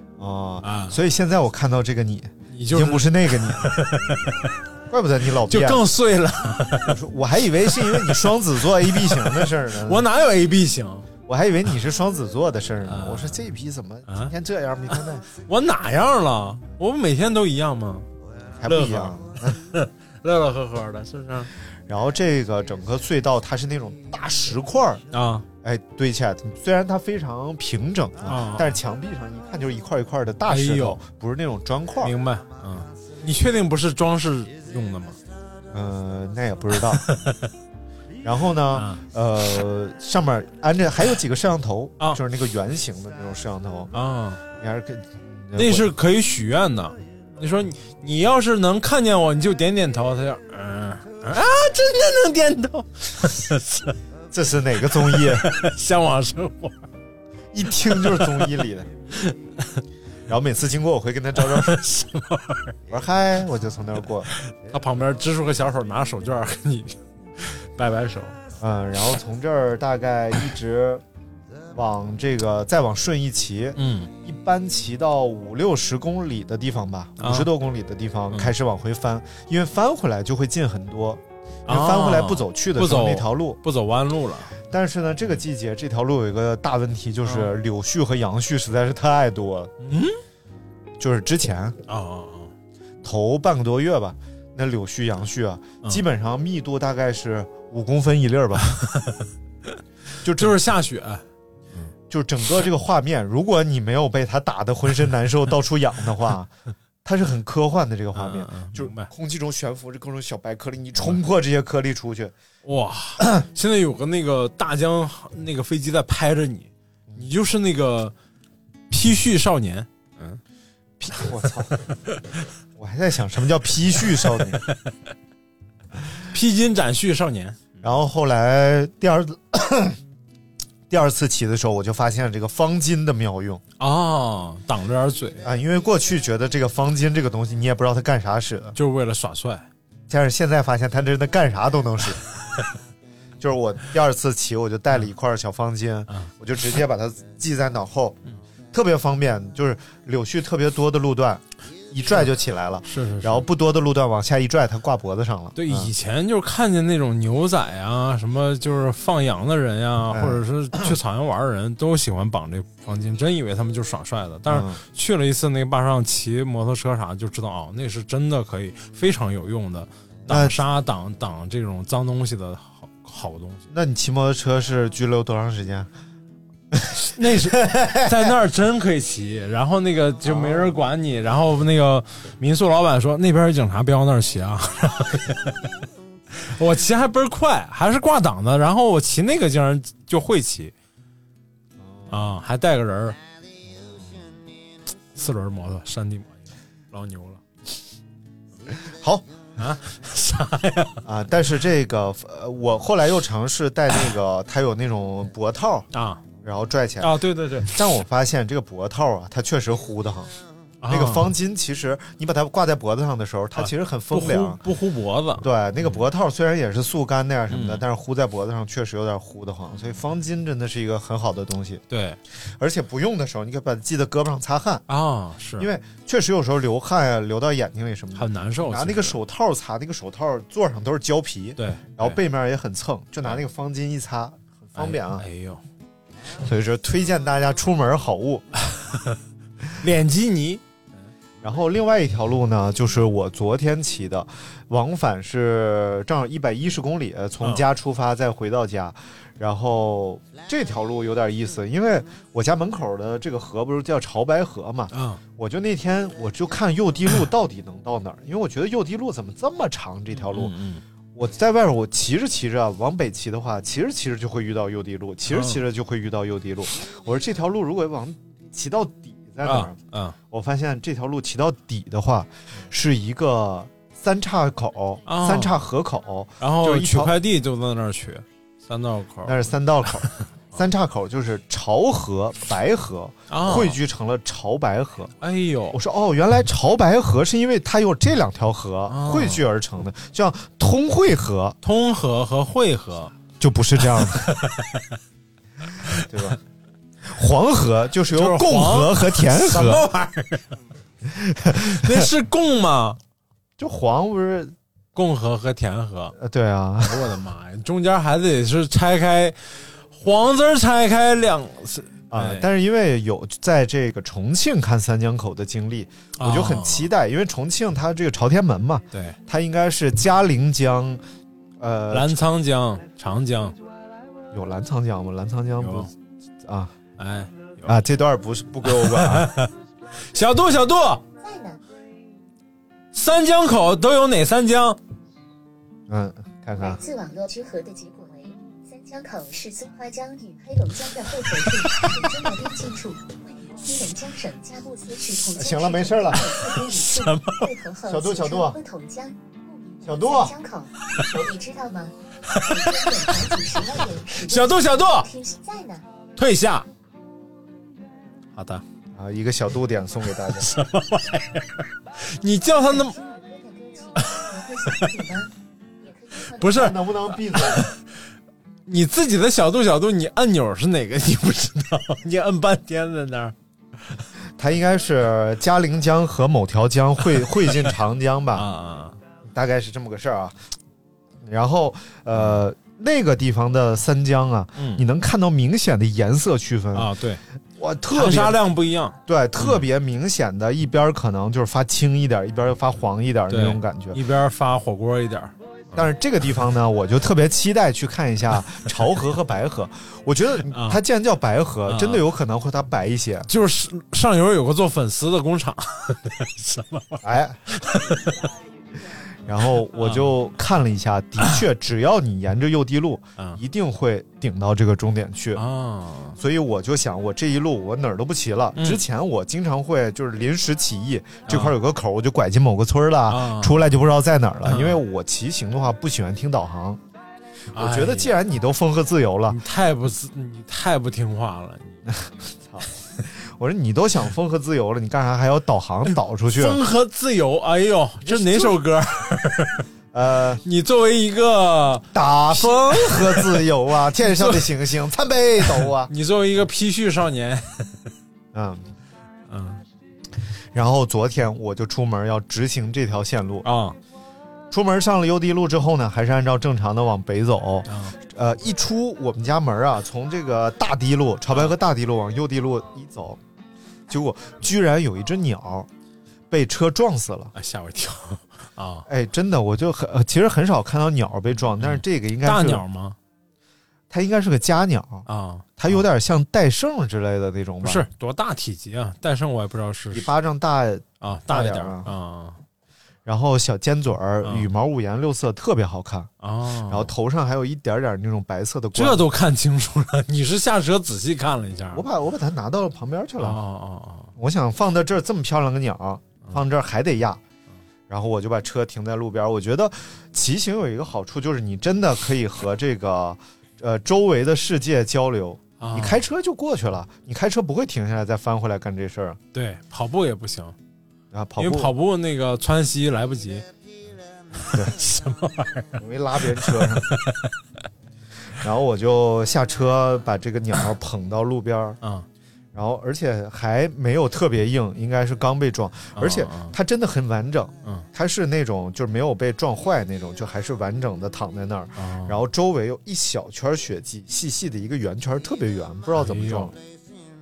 啊啊！所以现在我看到这个你，你已就经不是 那个你了，怪不得你老就变。更碎了。我说我还以为是因为你双子座 A B 型的事儿 呢，我哪有 A B 型？我还以为你是双子座的事儿呢啊。我说这批怎么啊今天这样，明天那我哪样了？我不每天都一样吗？还不一样？乐乐呵呵的，是不是？ 然后这个整个隧道它是那种大石块儿，啊，哎，堆起来的。虽然它非常平整啊啊，但是墙壁上一看就是一块一块的大石哎头呦，不是那种砖块儿。明白。嗯，你确定不是装饰用的吗？嗯，那也不知 道。然后呢啊，呃，上面安着还有几个摄像头，啊就是那个圆形的那种摄像头，啊，你还是可以呃那是可以许愿的。你说你你要是能看见我，你就点点头。他就嗯啊，真的能点头，这是哪个综艺？ 向往生活。一听就是综艺里的。 然后每次经过我会跟他招招 手，我说嗨，我就从那儿过，他旁边支出个小手，拿手绢儿给你 摆摆手。嗯，然后从这儿大概一直往这个再往顺义骑，嗯一般骑到五六十公里的地方吧，啊五十多公里的地方嗯开始往回翻，因为翻回来就会近很多，因为啊翻回来不走去的不时候走那条路。不走弯路了。但是呢，这个季节这条路有一个大问题，就是柳絮和杨絮实在是太多了。啊嗯，就是之前啊啊啊！头半个多月吧，那柳絮、杨絮啊，嗯基本上密度大概是五公分一粒 儿吧。就就就是是下雪，就是整个这个画面，如果你没有被它打得浑身难受、到处痒的 话，它是很科幻的这个画面。嗯嗯就是明白空气中悬浮着各种小白颗粒，你冲破这些颗粒嗯出去， 哇！现在有个那个大疆那个飞机在拍着你，你就是那个披絮少年。屁！我操！ 我还在想什么叫披絮少年。嗯披荆斩棘少年然后后来第二 第二次骑的时候，我就发现了这个方巾的妙用啊，挡着点嘴，啊，因为过去觉得这个方巾这个东西你也不知道它干啥使的，就是为了耍帅。但是现在发现它真的干啥都能使。 就是我第二次骑，我就带了一块小方巾嗯，我就直接把它系在脑后，特别方便。就是柳絮特别多的路段，一拽就起来了，是是然后不多的路段往下一拽，它挂脖子上了。对，嗯以前就是看见那种牛仔啊，什么就是放羊的人呀、嗯或者是去草原玩的人，都喜欢绑这黄金，真以为他们就是耍帅的。但是嗯去了一次那个坝上骑摩托车啥，就知道哦，那是真的可以非常有用的，那挡沙、挡挡这种脏东西的好好东西。那你骑摩托车是拘留多长时间？那是 在那儿真可以骑，然后那个就没人管你，然后那个民宿老板说那边有警察，别往那儿骑啊。 我骑还倍儿快，还是挂档的，然后我骑那个竟然就会骑，啊，还带个人儿，四轮摩托，山地摩托，老牛了 好，啊！啥呀？啊，但是这个呃，我后来又尝试戴那个，它有那种脖套，啊然后拽起来。啊，对对对，但我发现这个脖套啊，它确实呼的很，那个啊方巾其实你把它挂在脖子上的时候，它其实很不嗯风糊凉。不糊脖子，对，那个脖套虽然也是速干那样什么嗯的，但是糊在脖子上确实有点糊得慌，所以方巾真的是一个很好的东西，对而且不用的时候，你可以把它系在胳膊上擦汗，啊，是因为确实有时候流汗啊，流到眼睛里什么的，很难受，拿其那个实手套擦，那个手套座上都是胶皮，对，然后对背面也很蹭，就拿那个方巾一擦，很方便啊哎。哎呦，所以说，推荐大家出门好物。脸基尼然后另外一条路呢，就是我昨天骑的，往返是正好一百一十公里，呃从嗯家出发再回到家。然后这条路有点意思，因为我家门口的这个河不是叫潮白河嘛，啊，我就那天我就看右堤路到底能到哪儿，因为我觉得右堤路怎么这么长这条路，嗯我在外边我骑着骑着啊，往北骑的话，骑着骑着就会遇到右堤路，骑着骑着就会遇到右堤路。我说这条路如果往骑到底在嗯哪儿，啊啊我发现这条路骑到底的话，是一个三岔口、嗯哦三岔河口，然后就是一取条快递就在那儿取，三道口那是三道 口。三岔口就是潮河、白河啊汇。聚成了潮白河。哎呦我，说哦，原来潮白河是因为它有这两条河哦汇聚而成的，像通惠河通河和惠河就不是这样的， 对吧？黄河就是就是由黄共 和和田什么河，玩意儿？ 那是共吗？就黄不是共和和田河。呃对啊，我的妈呀，中间还得是拆开黄字儿拆开两次啊哎，但是因为有在这个重庆看三江口的经历，哦我就很期待，因为重庆它这个朝天门嘛，对，它应该是嘉陵江，呃，澜沧江、长江，有澜沧江吗？澜沧江不啊哎，啊，这段不是不归我管啊，小度小度，在哪？三江口都有哪三江？嗯，看看自网络之河的结果为，三江口是松花江与黑龙江的汇合处，本江的边境处，位于黑龙江省佳木斯市同江市行了没事了什么？汇合后小度形小度成不同江，故名为小度三江口，你知道吗？ 小度小度，在哪？退下。好的，啊，一个小度点送给大家，你叫他那么不是能不能闭嘴？你自己的小度小度，你按钮是哪个？ 你不知道，你摁半天在那儿它应该是嘉陵江和某条江汇汇进长江吧？啊啊大概是这么个事儿啊。然后呃，那个地方的三江啊，嗯你能看到明显的颜色区分啊！，啊对，哇，特含别沙量不一样，对，特别明显的，一边可能就是发青一点，一边发黄一点对那种感觉。一边发火锅一点儿但是这个地方呢，我就特别期待去看 一下潮河和白河。我觉得啊它既然叫白河，啊真的有可能会它白一些。就是上游有个做粉丝的工 厂，哎， 然后我就看了一下，的 确，只要你沿着右堤路，啊一定会顶到这个终点去。啊，所以我就想，我这一路我哪儿都不骑了。嗯之前我经常会就是临时起意，这块儿有个口，我就拐进某个村儿了，啊出来就不知道在哪儿了。啊因为我骑行的话不喜欢听导航，哎我觉得既然你都风和自由了你，太不自，你太不听话了，我说你都想风和自由了，你干啥还要导航导出去？啊风和自由，哎呦，这哪首歌？ 呃，你作为一个，打风和自由 啊，天上的星星参北斗啊，你作为一个批续少年，嗯。嗯然后昨天我就出门要执行这条线路，啊出门上了右地路之后呢，还是按照正常的往北走。啊呃，一出我们家门啊，从这个大堤路潮白河大堤路往右堤路一走，结果居然有一只鸟被车撞死了。啊！吓我一跳啊！哎，真的，我就很、呃其实很少看到鸟被撞，但是这个应该是嗯大鸟，吗？它应该是个家鸟，啊，它有点像戴胜之类的那种吧，不是多大体积啊？戴胜我也不知道是比巴掌大，啊，大大一点点儿儿啊然后小尖嘴儿，嗯羽毛五颜六色，特别好看。啊，然后头上还有一点点那种白色的光。这都看清楚了，你是下车仔细看了一下？我把我把它拿到旁边去哦了，哦我想放到这儿这么漂亮个鸟，嗯放这儿还得压。然后我就把车停在路边。我觉得骑行有一个好处，就是你真的可以和这个呃周围的世界交流。哦，你啊开车就过去了，你开车不会停下来再翻回来干这事儿。对跑步也不行啊，跑因为步跑步那个窜稀来不及。对什么玩意儿？容易拉别人车上。然后我就下车把这个鸟儿捧到路边儿，啊，然后而且还没有特别硬，应该是刚被撞，而且它真的很完整，嗯它是那种就是没有被撞坏那种，就还是完整的躺在那儿，啊，然后周围有一小圈血迹，细细的一个圆圈，特别圆，不知道怎么撞。哎